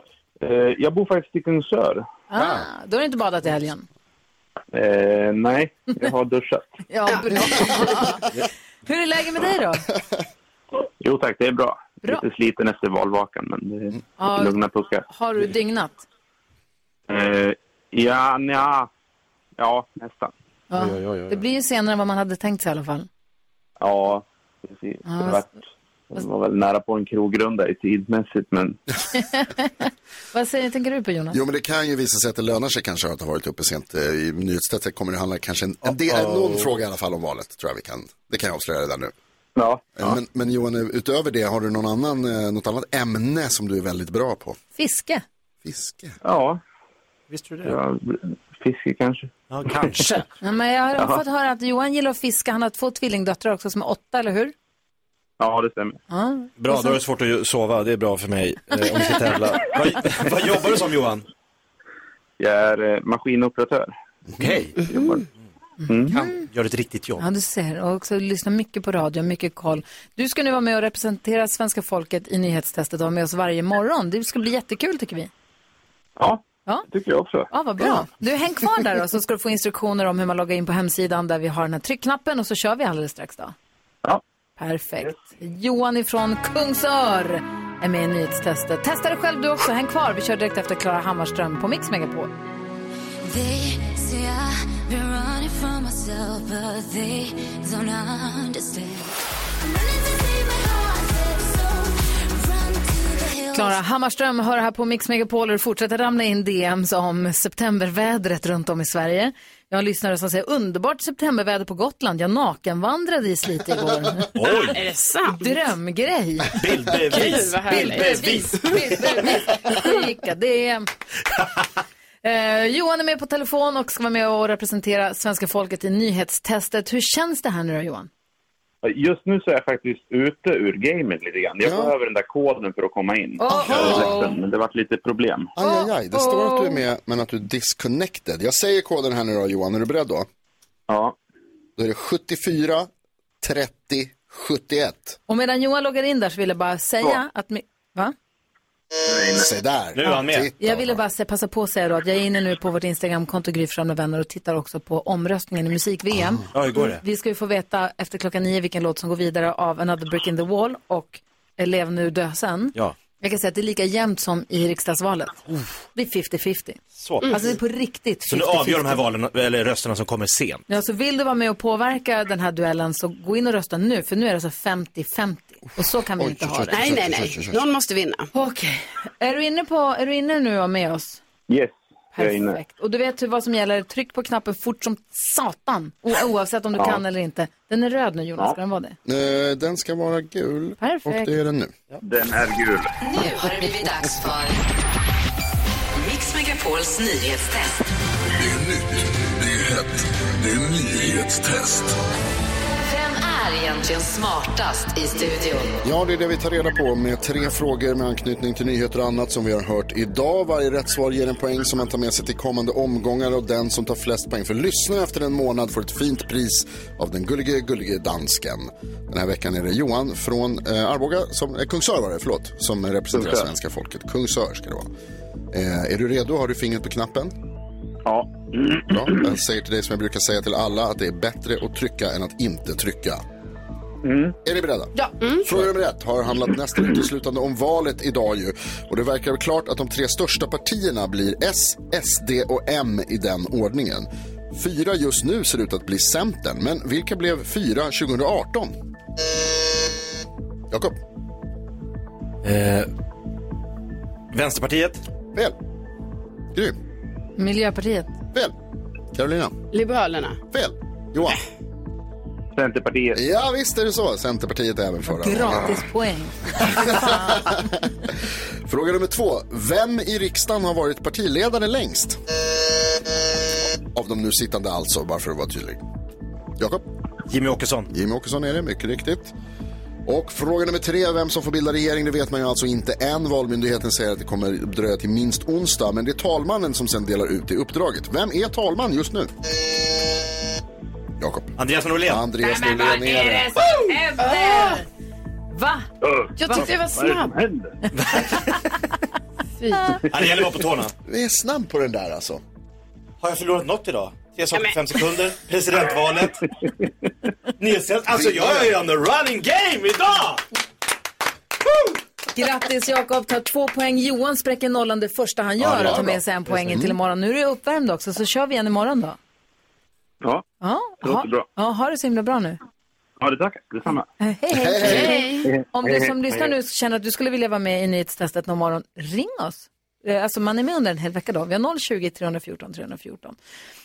Eh, jag bor faktiskt i Kungsör. Ah, Då har du inte badat i helgen. Eh, nej, jag har duschat. Ja, bra. hur är läget med dig då? Jo tack, det är bra. Bra. Lite sliten efter valvakan, men det är Ja. lugna puckar. Har du dygnat? Eh, ja, nja. ja, nästan. Ja. Det blir ju senare än vad man hade tänkt sig i alla fall. Ja, precis. Ja, det har varit Det var väl nära på en krogrunda i tidmässigt, men Vad säger, tänker du på Jonas? Jo, men det kan ju visa sig att det lönar sig kanske att ha varit uppe sent. eh, I nyhetstestet kommer det handla kanske en, en del, någon fråga i alla fall om valet, tror jag vi kan. Det kan jag avslöja redan nu. Eh, Ja. Men, men Johan, utöver det, har du någon annan, eh, något annat ämne som du är väldigt bra på? Fiske? Fiske? ja. Visste du det? Ja, fiske kanske. Ja, kanske. Ja, men jag har Jaha. fått höra att Johan gillar att fiska. Han har två tvillingdöttrar också som är åtta, eller hur? ja, det stämmer. Ja. Bra, då är det svårt att sova. Det är bra för mig eh, om vi ska tävla. vad, vad jobbar du som Johan? Jag är eh, maskinoperatör. Mm. Okej. Mm. Kan- Gör ett riktigt jobb. Ja, du ser. Och också lyssnar mycket på radio, mycket koll. Du ska nu vara med och representera svenska folket i nyhetstestet och vara med oss varje morgon. Det ska bli jättekul tycker vi. Ja, Ja. det tycker jag också. Ja, vad bra. Du, häng kvar där då, så ska du få instruktioner om hur man loggar in på hemsidan där vi har den här tryckknappen och så kör vi alldeles strax då. Ja. Perfekt. Johan ifrån Kungsör är med i nyhetstestet. Testa det själv du också, häng kvar. Vi kör direkt efter Klara Hammarström på Mix Megapol. They say I've been running from myself, but they don't understand. Klara Hammarström hör här på Mix Megapol och det fortsätter ramla in DMs om septembervädret runt om i Sverige. Jag har lyssnare som säger underbart septemberväder på Gotland. Jag nakenvandrade i Slite igår. Oj. Är det sant? Drömgrej. Gud, vad härligt. Bildbevis. Bildbevis. Skicka DM. Eh, Johan är med på telefon och ska vara med och representera svenska folket i nyhetstestet. Hur känns det här nu då Johan? Just nu så är jag faktiskt ute ur gamet lite grann. Jag behöver den där koden för att komma in. Oh. Jag har släppt den, Men det vart lite problem. Aj, aj, aj. Det står att du är med, men att du är disconnected. Jag säger koden här nu då, Johan. Är du beredd då? Ja. Då är det 74 30 71. Och medan Johan loggar in där så vill jag bara säga att... Mi- Va? Se där. Nu är han med. Jag ville bara se- passa på att säga då att jag är inne nu på vårt Instagramkonto Gry Forssell med vänner och tittar också på omröstningen i musik-VM. Ja, hur går det? Vi ska ju få veta efter klockan nio vilken låt som går vidare av Another Brick in the Wall och Lev nu, dö sen. Ja. Jag kan säga att det är lika jämnt som i riksdagsvalet. Det är 50-50. Så pass. Alltså det är på riktigt 50-50. Så nu avgör de här valen, eller rösterna som kommer sen. Ja, så vill du vara med och påverka den här duellen så gå in och rösta nu för nu är det alltså 50-50 och så kan vi Oj, inte oj, ha oj, det. Nej, nej, nej. Någon måste vinna. Okej. Är du inne, på, är du inne nu och med oss? Yes, jag är inne. Perfekt. Och du vet hur vad som gäller. Tryck på knappen fort som satan. O oavsett om du Ja. kan eller inte. Den är röd nu Jonas, ska den vara det? Eh, den ska vara gul. Perfekt. Och det är den nu. Den är gul. Nu har det blivit dags för Mix Megapols nyhetstest. Det är nyhetstest. Vem är egentligen smartast i studion? Ja, det är det vi tar reda på med tre frågor med anknytning till nyheter och annat som vi har hört idag. Varje rätt svar ger en poäng som man tar med sig till kommande omgångar och den som tar flest poäng för lyssnare efter en månad får ett fint pris av den gullige, gullige dansken. Den här veckan är det Johan från eh, Arboga, som, eh, Kungsör var det, förlåt, som representerar Kungsör. svenska folket. Kungsör ska det vara. Eh, är du redo? Har du fingret på knappen? Ja. Bra. Jag säger till dig som jag brukar säga till alla att det är bättre att trycka än att inte trycka. Är ni beredda? Ja. Fråga nummer ett har handlat nästan uteslutande om valet idag ju. Och det verkar väl klart att de tre största partierna blir S, SD och M i den ordningen. Fyra just nu ser ut att bli Centern, men vilka blev fyra 2018? Jakob? Eh, Vänsterpartiet? Fel. Gry? Miljöpartiet. Fel. Carolina? Liberalerna. Fel. Johan? Centerpartiet. Ja, visst är det så. Centerpartiet är även förra Gratis poäng. Fråga nummer två. Vem i riksdagen har varit partiledare längst? Av de nu sittande alltså, bara för att vara tydlig. Jakob? Jimmy Åkesson. Jimmy Åkesson är det, mycket riktigt. Och fråga nummer tre, vem som får bilda regering, det vet man ju alltså inte än. Valmyndigheten säger att det kommer dröja till minst onsdag, men det är talmannen som sen delar ut det uppdraget. Vem är talman just nu? Jakob. Andreas Norlén. Andreas Norlén är det. som händer? Va? Ah! Jag tyckte jag var snabb. Fy. Ja, det gäller att vara på tårna. Vi är snabb på den där alltså. Har jag förlorat något idag? Tre saker på fem sekunder. Presidentvalet. Nyhetstjänst. Alltså jag är ju on the running game idag! Grattis Jakob, tar två poäng. Johan spräcker nollan det första han Ja, gör det och tar var bra. med sig en Just poäng det. in till Mm. imorgon. Nu är du uppvärmd också, så kör vi igen imorgon då. Ja, Ja, det låter ha, bra. ja, ha det så himla bra nu. Eh, Ja, det tackar. Detsamma. Hej, Hej, hej. hej. hej. Om du Hej, som hej. lyssnar nu känner att du skulle vilja vara med i nyhetstestet någon morgon, ring oss. Eh, Alltså man är med under en hel vecka då. Vi har 020 314 314.